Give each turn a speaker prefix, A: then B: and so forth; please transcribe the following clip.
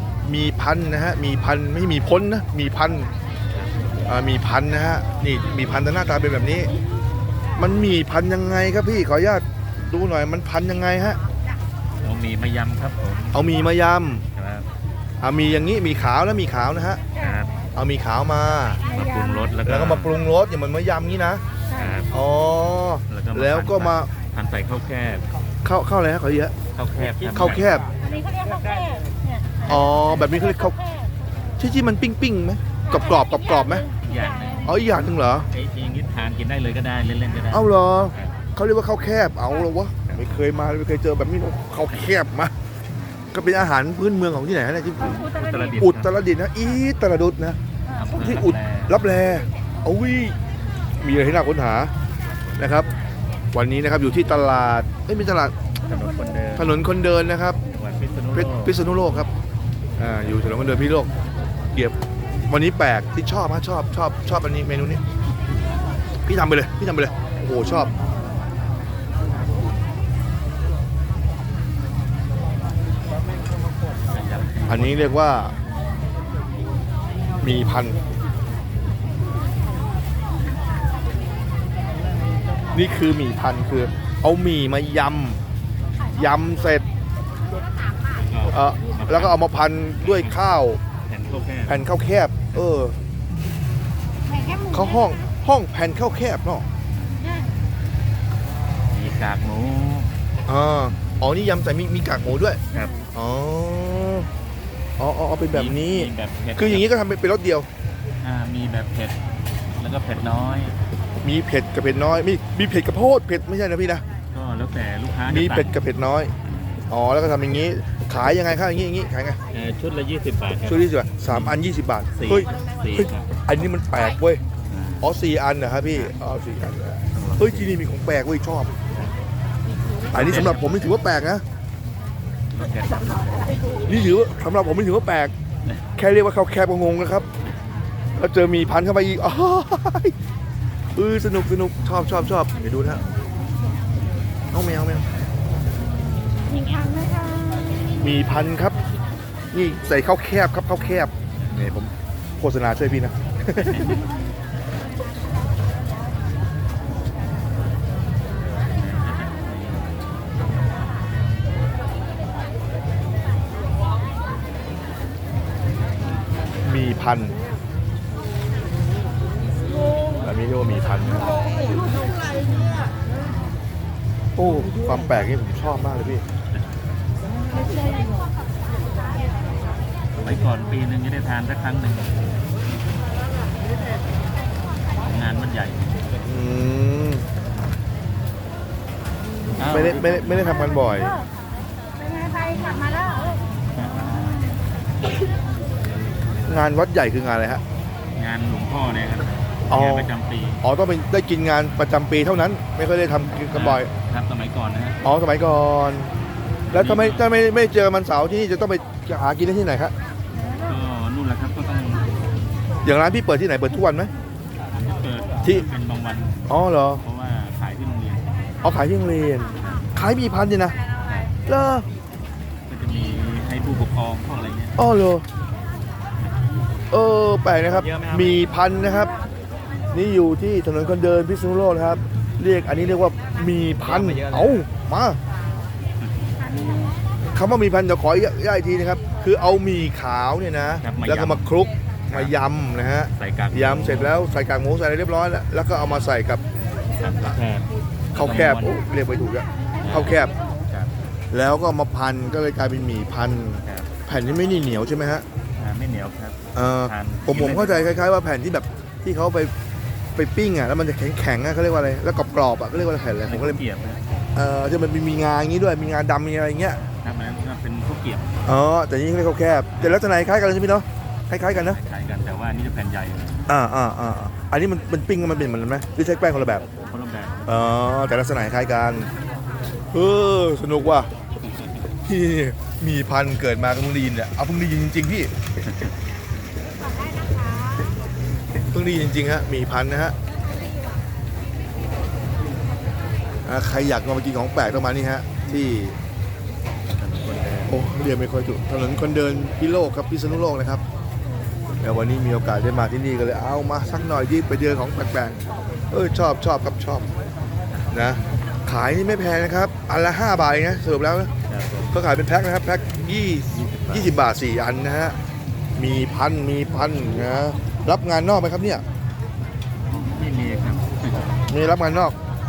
A: มีพันนะฮะมีพันไม่มีพ้นนะมีพันอ่ามีพันนะฮะนี่มีพันแต่หน้าตาเป็นแบบนี้ มันมีพันยังไงครับพี่ขออนุญาตดูหน่อยมันพันยังไงฮะ
B: เอาหมีมายำครับผม
A: เอามีมาย
B: ครับำ
A: เอามีอย่างนี้มีขาวแล้วมีขาวนะฮะ
B: ครับ
A: เอามีขาวมา
B: มาปรุงรสแล้วก็
A: แล้วก็มาปรุงรสอย่างเหมือนมายำนี้นะครับ อ๋อแล้วก็มา
B: หั่นใส่ข้าวแคบ
A: เข้าเข้าอะไรฮะขอเยอะ
B: ข้าวแคบรับ
A: ข้าวแคบ
C: อันนี้เขาเรียกข้าวแคบเนี่ย
A: อ๋อแบบนี้เขาเรียกข้าว
C: แคบ
A: ที่ที่มันปิ้งปิ้งๆไหมกรอบกรอบกรอบกรอบๆไหม
B: อีกอย่างหนึง
A: อ๋ออีกอย่างหนึงเหรอ
B: ไอ้ที่อย่างนี้ทานกินได้เลยก็ได้เล่นๆก็ได้
A: เอาเหรอ
B: ครับ
A: เขาเรียกว่าข้าวแคบเอาเหรอวะไม่เคยมาไม่เคยเจอแบบนี้ข้าวแคบมาก็เป็นอาหารพื้นเมืองของที่ไหนฮะเนี่ยที่
C: ของอุตรดิตถ์
A: อุตรดิตถ์นะอีตรดุดนะ
B: อำเภอ
A: ที่
B: ลับ
A: อุด
B: แล
A: รับแลเอาวิมีอะไรให้น่าค้นหานะครับ วันนี้นะครับอยู่ที่ตลาดเอ้ยมีตลาด
B: ถนนคนเดิน
A: ถนนคนเดินนะครับ
B: จังหวัดพิษณุ
A: เพ
B: โล
A: ชร
B: ก
A: พิษณุโลกครับอ่าอยู่ถนนคนเดินพิษณุโลกเกียบวันนี้แปลกที่ชอบฮะชอบชอบชอบอันนี้เมนูนี้ พี่ทำไปเลย พี่ทำไปเลยโอ้โหชอบ อันนี้เรียกว่า มีพันธุ์ นี่คือหมี่พันธุ์คือ เอาหมี่มายำยำเสร็จเออแล้วก็เอามาพันด้วยข้าว
B: แผ่นข้าวแคบ
A: แผ่นข้าวแคบ เออ
C: แม่แค่หมู
A: เขาห้องห้องแผ่นข้าวแคบเนาะ
B: มีกากหมู
A: อ่าอ๋อนี่ยำใส่มีมีกากหมูด้วย
B: ครับ
A: อ๋ออ๋ออ๋ออ๋อเป็นแบบนี้
B: มีแบบเผ็ด
A: คืออย่างนี้ก็ทำเป็นเป็นรสเดียว
B: อ่ามีแบบเผ็ด แล้วก็เผ็ดน้อย
A: มีเผ็ดกับเผ็ดน้อย มีมีเผ็ดกับโพดเผ็ดไม่ใช่นะพี่นะ
B: ก็แล้วแต่ลูกค้า
A: มี
B: จะสั่ง
A: เผ็ดกับเผ็ดน้อย อ๋อ แล้วก็ทำอย่างนี้ ขายยังไงครับอย่างนี้อย่างนี้ขายไง
B: เอ่อชุดละ 20 บาทครับ
A: ช่วยที่สิบบาทสามอันยี่สิบบาท
B: สี่
A: เฮ้ย
B: สี่
A: เฮ้ย
B: ครับ
A: อันนี้มันแปลกเว้ย อ๋อสี่อันนะครับพี่ อ๋อสี่อัน เฮ้ยที่นี่มีของแปลกเว้ยชอบ อันนี้สำหรับผมนี่ถือว่าแปลกนะ
B: รสเผ็ด
A: นี่ถือว่าสำหรับผมนี่ถือว่าแปลก แค่เรียกว่าข้าวแคบก็งงนะครับ แล้วเจอหมีพันเข้าไปอีกอ๋อเออสนุกสนุกชอบชอบชอบเดี๋ยวดูนะเอาแมวแมว
C: มีพันนะคะ
A: มีพันครับ นี่ใส่ข้าวแคบครับข้าวแคบนี่ผมโฆษณาช่วยพี่นะมีพัน แบบนี้เรียกว่ามีพันนะครับโอ้ความแปลกนี่ผมชอบมากเลยพี่
B: สมัยก่อนปีหนึ่งจะได้ทานสักครั้งหนึ่งงานมันใหญ่
A: อืม
B: อ้าว
A: ไม่ได้ไม่ได้ไม่ได้ทำกันบ่อย
C: เป็นไงไปกลับมาแล้วเหรองา
A: นวัดใหญ่คืองานอะไรฮะ
B: งานหลวงพ่อเนี่ยครับ
A: อ๋อ
B: งานประจำปี
A: อ๋อต้องเป็นได้กินงานประจำปีเท่านั้น ไม่ค่อยได้ทำกินกันบ่อย
B: ครับสมัยก่อนนะฮะ
A: อ๋อสมัยก่อน แล้วถ้าไม่ถ้าไม่ไม่เจอมันเสาร์ที่นี่จะต้องไปหากินได้ที่ไหนครับ
B: ก็นู่นแหละครับก็ต้อง
A: อย่างร้านพี่เปิดที่ไหนเปิดทุกวันไหม
B: เปิด
A: ที่
B: เป็นบางวัน
A: อ๋อเหรอ
B: เพราะว่าขายที่โรงเรียน
A: เอาขายที่โรงเรียนขายมีพันเนี่ยนะเหรอ
B: ก็จะมีให้ผู้ปกครองพวกอะไรเงี้ย
A: อ๋อเหรอเออแปลกนะครับ
B: เยอะไหมครับ
A: มีพันนะครับ นี่อยู่ที่ถนนคนเดินพิษณุโลกนะครับ เรียกอันนี้เรียกว่ามีพันเอ้ามาคำว่ามีพันจะขอย้อีกทีนะครับ คือเอาหมี่ขาวเนี่ยนะ
B: ครับมา
A: แล้วก็
B: ยำ
A: มาคลุกมายำนะฮะ
B: ใส่กากหมู
A: ยำเสร็จแล้วใส่กากหมูใส่อะไรเรียบร้อยแล้วแล้วก็เอามาใส่กับ
B: ครับแคบ
A: ข้าวแคบโอ้เรียกไปถูกแล้วข้าวแคบ
B: ครับ
A: แล้วก็มาพันก็เลยกลายเป็นหมี่พัน
B: ครับ
A: แผ่นนี้ไม่นี่เหนียวใช่ไหมฮะ
B: อ่าไม่เหนียวครับ
A: เออ
B: ทาน
A: ผมผมเข้าใจคล้าย ๆ ว่าแผ่นที่แบบที่เขาไป ไปปิ้งอะแล้วมันจะแข็งๆอะเขาเรียกว่าอะไรแล้วกรอบๆอะเขาเรียกว่าแผ่นอะไรผมก็เลย
B: ข้าวเกรียบนะ
A: เออจะมันมีงาอย่างนี้ด้วยมีงาดำมีอะไรอย่างเงี้ย
B: ครับอันนั้นก็เป็นข้าวเกรียบ
A: อ๋อแต่นี่เขาเรียกข้าวแคบแต่ลักษณะคล้ายกันเลยใช่ไหมเนาะคล้ายๆกันนะ
B: ขายกันแต่ว่าอันนี้จะแผ่นใหญ่
A: อ่าอ่าอ่าอันนี้มันมันปิ้งกันมันเป็นเหมือนกันไหมหรือใช้แป้งคนละแบบ
B: คนละแบบ
A: อ๋อแต่ลักษณะคล้ายกันเออสนุกว่ะที่มีพันธุ์เกิดมาก็เพิ่งได้ยินเนี่ยเอาเพิ่งได้ยินจริงๆพี่ เพิ่งได้ยินจริงๆฮะมีพันนะฮะใครอยากมากินของแปลกต้องมานี่ฮะที่โอ้เรียกไม่ค่อยถูกถนนคนเดินพิโลกครับพิษณุโลกนะครับเดี๋ยววันนี้มีโอกาสได้มาที่นี่ก็เลยเอามาสักหน่อยที่ไปเดินของแปลกๆเออชอบชอบครับชอบนะขายนี่ไม่แพงนะครับอันละ5บาทนะสรุปแล้วนะก็ขายเป็นแพ็คนะครับแพ็คยี่ยี่สิบบาทสี่อันนะฮะมีพันมีพันนะ รับงานนอกไหมครับเนี่ย
B: ไม่มีครับ
A: มีรับงานนอก